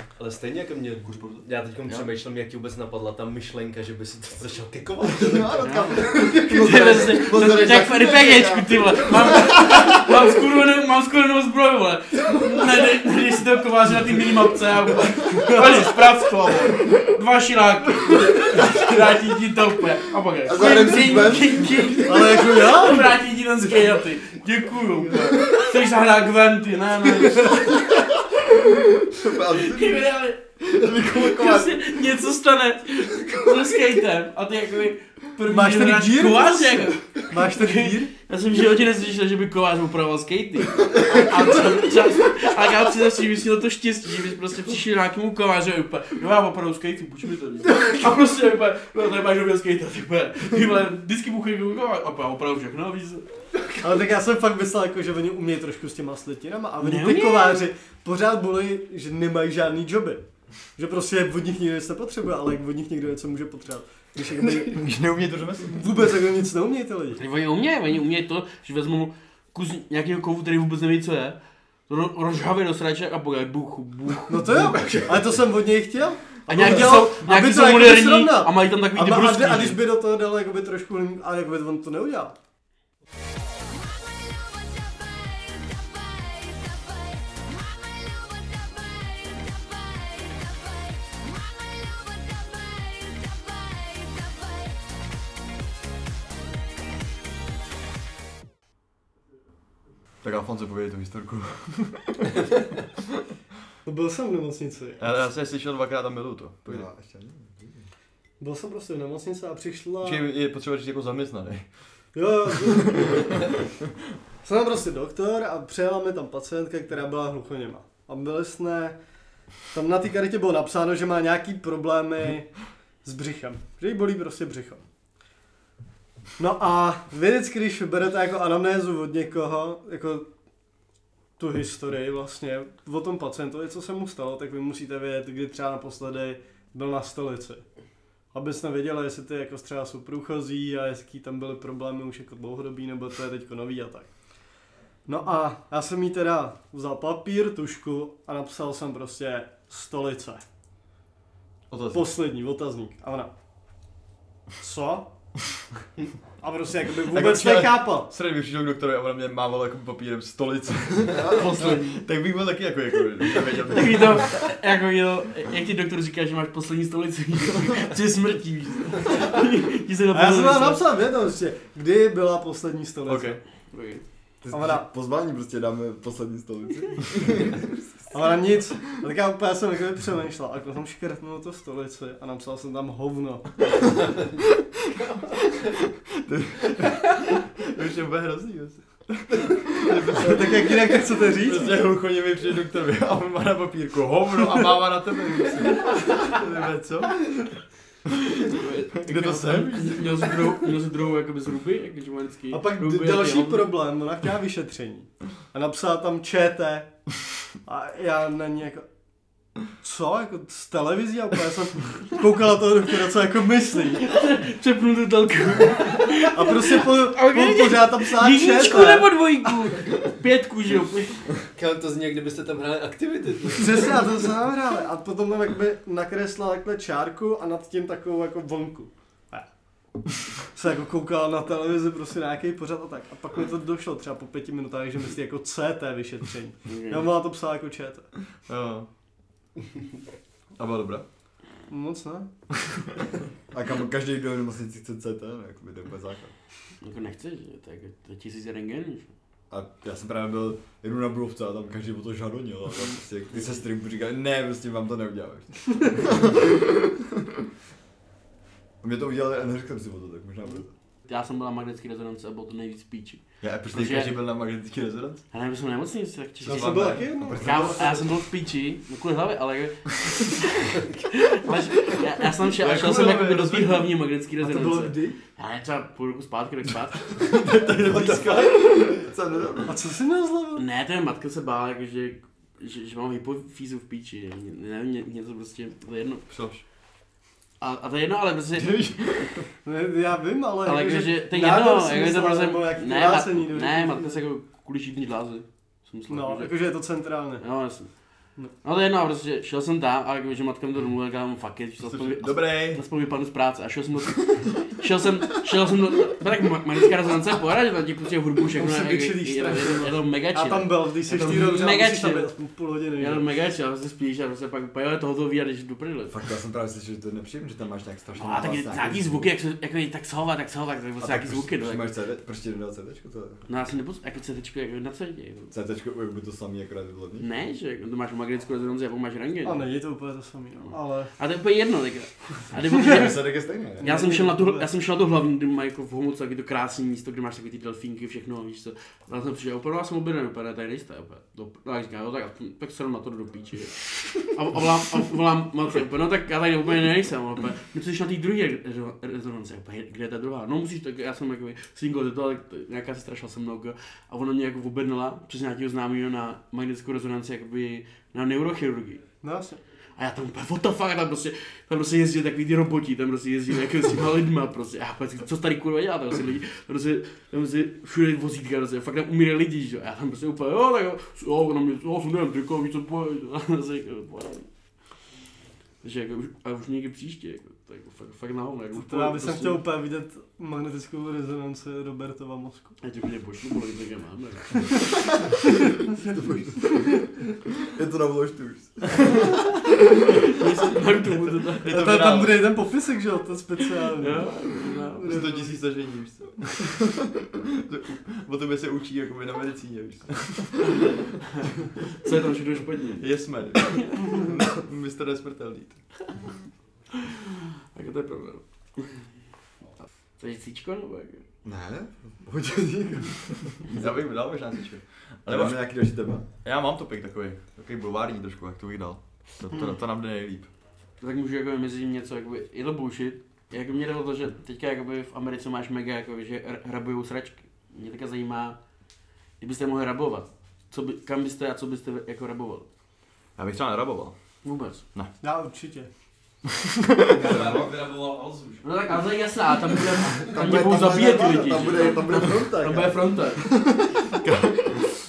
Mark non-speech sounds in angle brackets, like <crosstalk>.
Ale stejně jako mě, já teď přemýšlím, jak ti vůbec napadla ta myšlenka, že by si to <laughs> začal kikovat. Ty vlastně, to je jak v RPGčku, ty vole. Mám, mám skurvenou, mám skurvenou zbroj, vole. Najdej, najdej si toho kováře na ty minimapce a vole, zprávstvo, vole. Dva šiláky. Vrátí ti to úplně. A pak je. zahrem si Ding, Gwen. ding, ding, ding. Ale <laughs> jako já? Vrátí ti ten skate a ty. Děkuju, vole. Chceš zahrát Gwen, ty, ne, ne. Ty vydali. Prostě něco stane se skatem a ty jakoby první Máš tady generát- díru? kovář jako. Máš ten dír? Já jsem v životě neslyšel, že by kovář upravoval skatey. A, co- čas, a já si zase myslel to štěstí, že bys prostě přišel nějakému kováři a úplně, no já opravdu skatey, půjč mi to. A prostě úplně, no tady máš dobrý skate, tak úplně, ty vole, vždycky buchy kovář, a úplně opravdu všechno, víš. Ale tak já jsem fakt myslel, jako, že oni umějí trošku s těma slitinama a oni ty Neumějí. kováři pořád bolí, že nemají žádný joby. Že prostě od nich nikdo nic nepotřebuje, ale od nich někdo něco může potřebovat. <laughs> Když jakoby, Když neumějí to řemeslo. vůbec jako nic neumějí ty lidi. Oni umějí, oni umějí to, že vezmu kus nějakého kovu, který vůbec neví, co je, ro- rozžhavě do sraček a podají buchu, buchu. No to <laughs> jo, ale to jsem od něj chtěl. A nějaký dělal- jsou, nějaký aby to jsou jako moderní srovnal. a mají tam takový A, ty ma- a, brusky. de- a, když že? by do toho dal jakoby trošku, ale jakoby on to neudělal. Tak Alfonso pověděl tu historku. No byl jsem v nemocnici. Já, já jsem je slyšel dvakrát a miluju to. Pojď. No. Byl jsem prostě v nemocnici a přišla... Že je potřeba říct jako zaměstnaný. <laughs> Jo, jo. Jsem tam prostě doktor a přejela mi tam pacientka, která byla hluchoněma. A byli jsme, tam na té karetě bylo napsáno, že má nějaký problémy s břichem. Že jí bolí prostě břicho. No a vždycky, když berete jako anamnézu od někoho, jako tu historii vlastně o tom pacientovi, co se mu stalo, tak vy musíte vědět, kdy třeba naposledy byl na stolici aby jsme věděli, jestli ty jako třeba jsou průchozí a jestli tam byly problémy už jako dlouhodobý, nebo to je teďko nový a tak. No a já jsem jí teda vzal papír, tušku a napsal jsem prostě stolice. Otázka. Poslední otazník. A ona. Co? A prostě jakoby Jako vůbec třeba- nechápal. Sredy by přišel k doktorovi a ona mě mávala jako papírem <laughs> stolice. Poslední. <laughs> tak bych byl taky jako, jako nevěděl. Takový to, jako jo, jak ti doktor říká, že máš poslední stolici, <laughs> že smrtí, víš. Ti se A já napadlo, jsem tam že- napsal věděl prostě, kdy byla poslední stolice. OK. Dobrý. jako, Ty A ona- jsi- Pozvání prostě dáme poslední stolici. Ale na nic. A tak já úplně jsem jakoby přemýšlel. A pak jsem škrtnul to stolici a napsal jsem tam hovno. <laughs> To už je úplně hrozný. vlastně. No, tak jak jinak to chcete říct? Prostě hluchoně mi přijde doktorovi a on má na papírku hovno a máva na tebe. vlastně. Tebe co? Kde to jsem? Měl jsi druhou, měl jsi druhou jakoby z ruby, jakože má vždycky. A pak ruby d- ty další hovno. problém, ona chtěla vyšetření. A napsala tam ČT. A já na ní jako... Co? Jako z televizí? A úplně jsem koukala toho doktora, co jako myslí. Přepnul tu telku. A prostě po, Ok. po, pořád tam psala Jedničku ČT. nebo dvojku? Pětku, že jo. Kam to zní, jak kdybyste tam hráli aktivity. Přesně, a to se nám hráli. A potom tam jakoby nakresla takhle čárku a nad tím takovou jako vlnku. A já Se jako koukala na televizi prostě na nějaký pořad a tak. A pak mi to došlo třeba po pěti minutách, že myslí jako CT vyšetření. Já má to psala jako ČT. Jo. A byla dobrá. <laughs> Moc ne. A kam každý, kdo je v nemocnici chce CT, no, jakoby to je úplně základ. Jako nechceš, že? Tak to je tisíc rengenů. že? A já jsem právě byl jenom na Bulovce a tam každý o to žadonil a tam prostě ty sestry mu říkali, ne, prostě vám to neuděláme. a mě to udělali a neřekl jsem si o to, tak možná proto. Já jsem byl na magnetický rezonanci a bylo to nejvíc píči. Já prostě Protože- každý byl na magnetický rezonanci. Já nevím, jsem na nemocnici, tak těžký. No, To byl taky jednou. prostě- Kámo, a já jsem byl v píči, no kvůli hlavě, ale... <laughs> Až, já, já, jsem šel, Jako a šel jsem kvůli jakoby hlavě, do té rozumím. hlavní magnetický A to bylo rezonance. <laughs> kdy? Já ne, třeba půl roku zpátky, tak <laughs> zpátky. A co jsi nezlavil? Ne, ten matka se bála, jakože, že, že mám hypofízu v píči, ne- nevím, mě, mě to prostě, to je jedno. Přoš. A, a to je jedno, ale prostě, Ne, já vím, ale... ale jakože jakože, to je nádor jedno, si jako je to myslel, prostě, nebo jak ne, krácení, ma- nebo ne, něco matka se takového. jako kvůli šípní žlázy, jsem myslel, No, jakože- jakože je to centrálně. No, jasně. No. No to je jedno, a prostě šel jsem tam a jakože matka mi to domluvila, říkám, fuck it, že aspoň, Dobrý. aspoň vypadnu z práce a šel jsem do, <laughs> šel jsem, šel jsem do, no, tak ma- magnetická rezonance je poradit, tam ti prostě hudbu všechno, Tam se je, je, vykřilíš je, je, je to mega A chill. tam byl, když jsi Je to ty dobře, mega ale musíš tam chill. být aspoň půl hodiny. Já že? to mega chill, prostě spíš a prostě pak úplně tohoto ví a jdeš do prdele. Fakt, já jsem právě slyšel, že to je nepříjemné, že tam máš nějak strašně No a taky hlas, nějaký zvuky, jak se, jako tak sahovat, tak sahovat, tak prostě nějaký zvuky, no. Proč tak- máš CD, proč ti nedal CDčko to? je- No já si nepus, jako CTčko, jako na co jde, jako. CDčko, jak by to samý, akorát je to levnější. Ne, že jako to máš magnetickou rezonanci a pak máš rangy. A není to úplně to samý, no. ale... A to je úplně jedno, tak. A nebo že Výsledek je stejný, ne? Já jsem, šel na tu, já jsem šel na to hlavní, kde má jako v Homolce taky to krásné místo, kde máš taky ty delfínky, všechno, víš co. Tam jsem přišel, úplně já jsem objednal, úplně tady nejste, úplně. Do, no, tak říkám, jo, tak, aspoň- tak se jdu na to do píči. jo. A, a volám, a volám matce, úplně, no tak já tady úplně nejsem, úplně. No co jsi na té druhé rezo- rezonanci, úplně, kde je ta druhá? No musíš, tak já jsem jako single to, tak t- nějaká se strašila se mnou, jo. a ona mě jako objednala přes nějakého známého na magnetickou rezonanci, jakoby na neurochirurgii. No jasně. A já tam úplně, what the fuck, a tam prostě, tam prostě jezdí takový ty roboti, tam prostě jezdí jako s těma lidma prostě. A já prostě, co tady kurva dělá, tam prostě lidi, tam prostě, tam prostě všude vozítka, prostě, fakt tam umírají lidi, že? jo. A já tam prostě úplně, jo, tak jo, jo, ona mě, jo, sundám triko, víc co pojď, <laughs> a prostě, jako, pojď. Takže jako, už- a už někdy příště, jako, tak jako, fakt, fakt na hovno, jako, To já bych chtěl úplně vidět magnetickou rezonanci Robertova mozku. Já tě mě pošlu, bo tak je máme. jako. Je to na vložtu už. <laughs> Tak to <laughs> bude tak. Je A to to je tam virál. bude jeden popisek, že jo, to je speciální. Jo, jo. 100 tisíc stažení, víš co? <laughs> o tobě se učí jako by na medicíně, víš co? <laughs> Co je tam všechno špatně? Yes, man. <laughs> Mr. Nesmrtelný. Tak to je no. problém. To je cíčko nebo jak? Ne? Hodně Já bych dal možná sečku. Ale Ale máme máš, nějaký další téma. já mám topik takový, takový bulvární trošku, jak to bych dal. To, to, to nám jde nejlíp. tak můžu jako mezi tím něco, jakoby, je to bullshit. Jako mě jde o to, že teďka jakoby v Americe máš mega, jakoby, že r- hrabujou sračky. Mě teďka zajímá, kdybyste mohli rabovat, co by, kam byste a co byste jako raboval? Já bych třeba neraboval. Vůbec. Já určitě. Já bych vyraboval Alzu, že? No tak ale to je jasná, tam <laughs> bude, tam mě bude- budou zabíjet tam, lidi. Tam bude, tam bude fronta, Tam tam bude fronta.